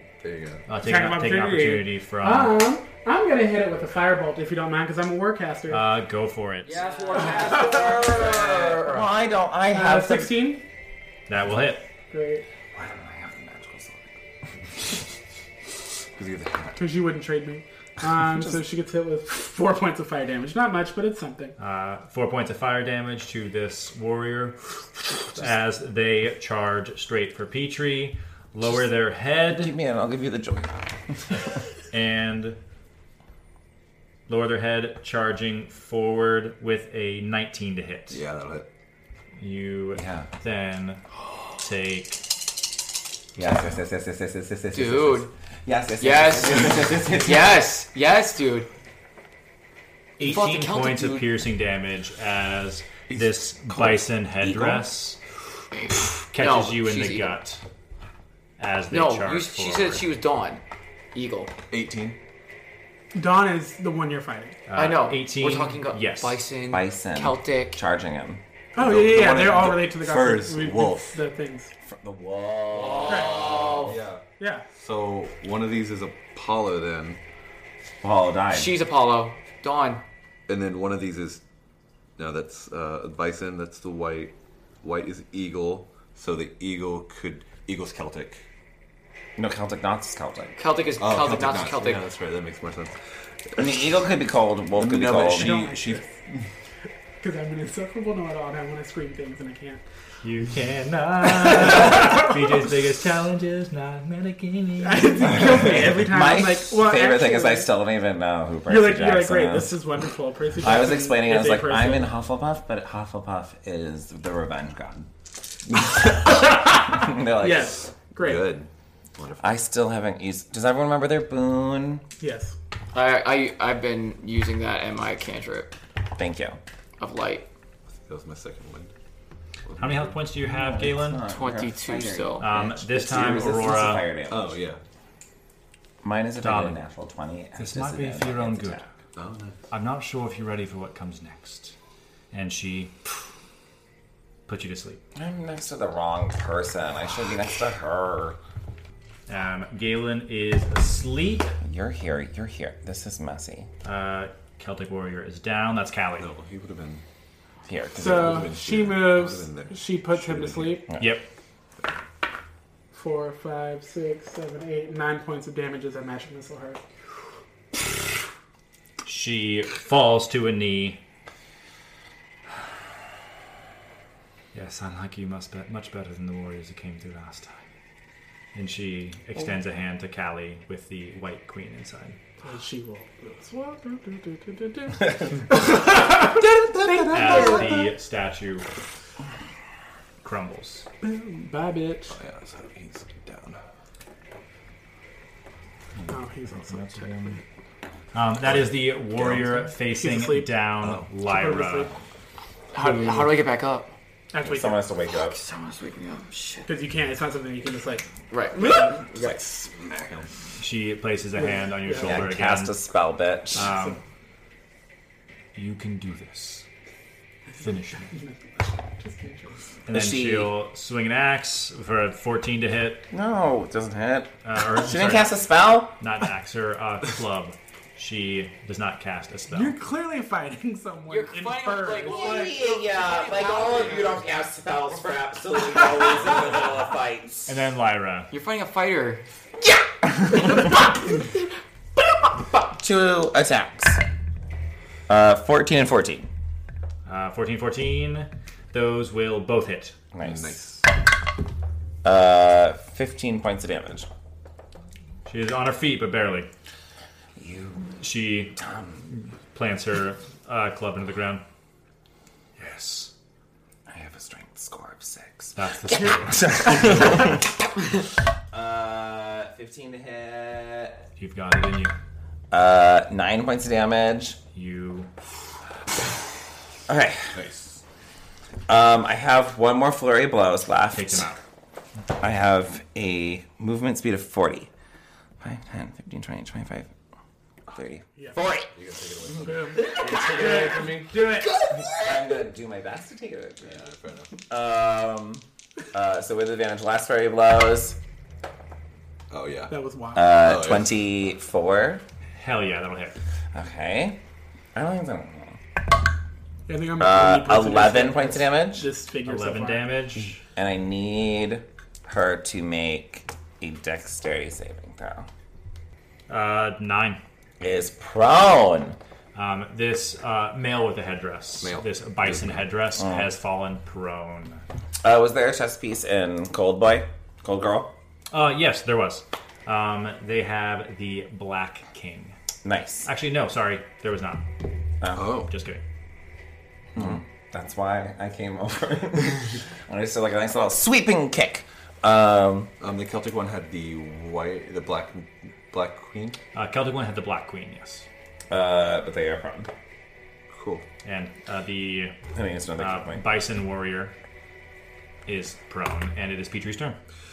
There you go. Uh, take, an, take an opportunity from. Um, I'm gonna hit it with a firebolt if you don't mind, because I'm a warcaster. Uh, go for it. Why don't I Uh, have the- 16. That will hit. Great. Because you have the hat. Because you wouldn't trade me. Um, so she gets hit with four points of fire damage. Not much, but it's something. Uh, four points of fire damage to this warrior as they charge straight for Petrie, lower their head. Keep me in, I'll give you the joy. and lower their head, charging forward with a 19 to hit. Yeah, that'll hit. You then take. Yes, yes, yes, yes, yes, yes, yes, yes, yes, Dude. Yes, yes, yes, yes, yes. yes, yes, yes, yes, yes, yes, dude. Fuck the 18 Celtic, points of dude. piercing damage as this bison headdress catches No, you in the she's evil. gut as they No, charge you, she forward. said she was Dawn. Eagle. 18. Dawn is the one you're fighting. I know. 18, We're talking about yes. bison, Bison. Celtic. Charging him. Oh, The- yeah, the yeah, yeah. one They're in all the related to the furs, gods. We- we- wolf. The things. The wall. Oh, Yeah. Yeah. So one of these is Apollo then. Apollo died. She's Apollo. Dawn. And then one of these is no, that's uh, bison. That's the white. White is eagle. So the eagle could eagle's Celtic. No, Celtic Knots is Celtic. Celtic is Celtic, not Knots. Celtic. Oh, Yeah, that's right. That makes more sense. And the eagle could be cold, wolf could be No, but cold. she she Because I'm an insufferable know-it-all and I want to scream things and I can't. You cannot. BJ's biggest challenge is not metagaming. Every time My I'm like, well, favorite actually, thing is I still don't even know who Percy You're like, Jackson you're like, great. is. This is wonderful. Percy I was Jackson explaining, I is was a like, person. I'm in Hufflepuff, but Hufflepuff is the revenge god. They're like, Yes. Great. good. I still haven't used. Does everyone remember their boon? Yes. I, I, I've been using that in my cantrip Thank you. of light. That was my second one. How many health points do you have, Galen? 22 still. Um, this It's time, resistance to Aurora. uh, fire damage. Oh yeah. Mine is a Donovan. natural 20. This might be for your own good. Oh no. I'm not sure if you're ready for what comes next. and she puts you to sleep. I'm next to the wrong person. I should be next to her. Um, Galen is asleep. You're here. You're here. This is messy. Uh, Celtic warrior is down. That's Callie. No, Oh, he would have been here. So she moves. She puts him to sleep. Yep. Four, five, six, seven, eight, nine points of damage as I magic missile her. She falls to a knee. Yes, unlike you, must be much better than the warriors who came through last time. And she extends a hand to Callie with the white queen inside. And she will. As the statue crumbles. Bye, bitch. Oh, yeah, so he's down. Oh, he's also Um, that is the warrior facing He's asleep. Oh. down Lyra. How, how do I get back up? Actually, Someone has to wake up. Someone's waking up. Shit. Because you can't. It's not something you can just like. Right. Just like smack him. She places a hand on your Yeah, shoulder again. cast a spell, bitch. Um, you can do this. Finish me. And then Is she- she... will swing an axe for a 14 to hit. No, it doesn't hit. Uh, or, She didn't cast a spell? Not an axe or a club. She does not cast a spell. You're clearly fighting someone. You're fighting like, yeah, like all of you don't cast spells for absolutely no reason in the middle of fights. And then Lyra. You're fighting a fighter. Two attacks. Uh, 14 and 14. Uh, 14, 14. Those will both hit. Nice. Uh, 15 points of damage. She is on her feet, but barely. You. She plants her uh, club into the ground. Yes. I have a strength score of 6. That's the uh, 15 to hit. You've got it in you. Uh, 9 points of damage. You. Okay. Nice. Um, I have one more flurry of blows left. Take them out. I have a movement speed of 40. 5, 10, 15, 20, 25, 30. 40. Do it. I'm going to do my best to take it. away from you. Um, uh, so with advantage, last flurry of blows. Oh yeah. That was wild. Uh, Oh, yeah. 24. Hell yeah, that'll hit. Okay. I don't even know. I think I'm Uh, at 20 11 points of damage. This figure. so 11 far. damage. And I need her to make a dexterity saving throw. Uh, 9. Is prone. Um, this uh, male with the headdress, Male. this bison headdress, has fallen prone. Uh, was there a chess piece in Cold Boy? Cold Girl? Uh, yes, there was. Um, they have the Black King. Nice. Actually, no, sorry, there was not. Oh. Just kidding. That's why I came over. I just did like a nice little sweeping kick. Um, Um, the Celtic one had the white, the black, black queen. Uh, Celtic one had the Black Queen, yes. uh, but they are prone. Cool. And uh, the I think it's another key uh, point. bison warrior is prone, and it is Petrie's turn.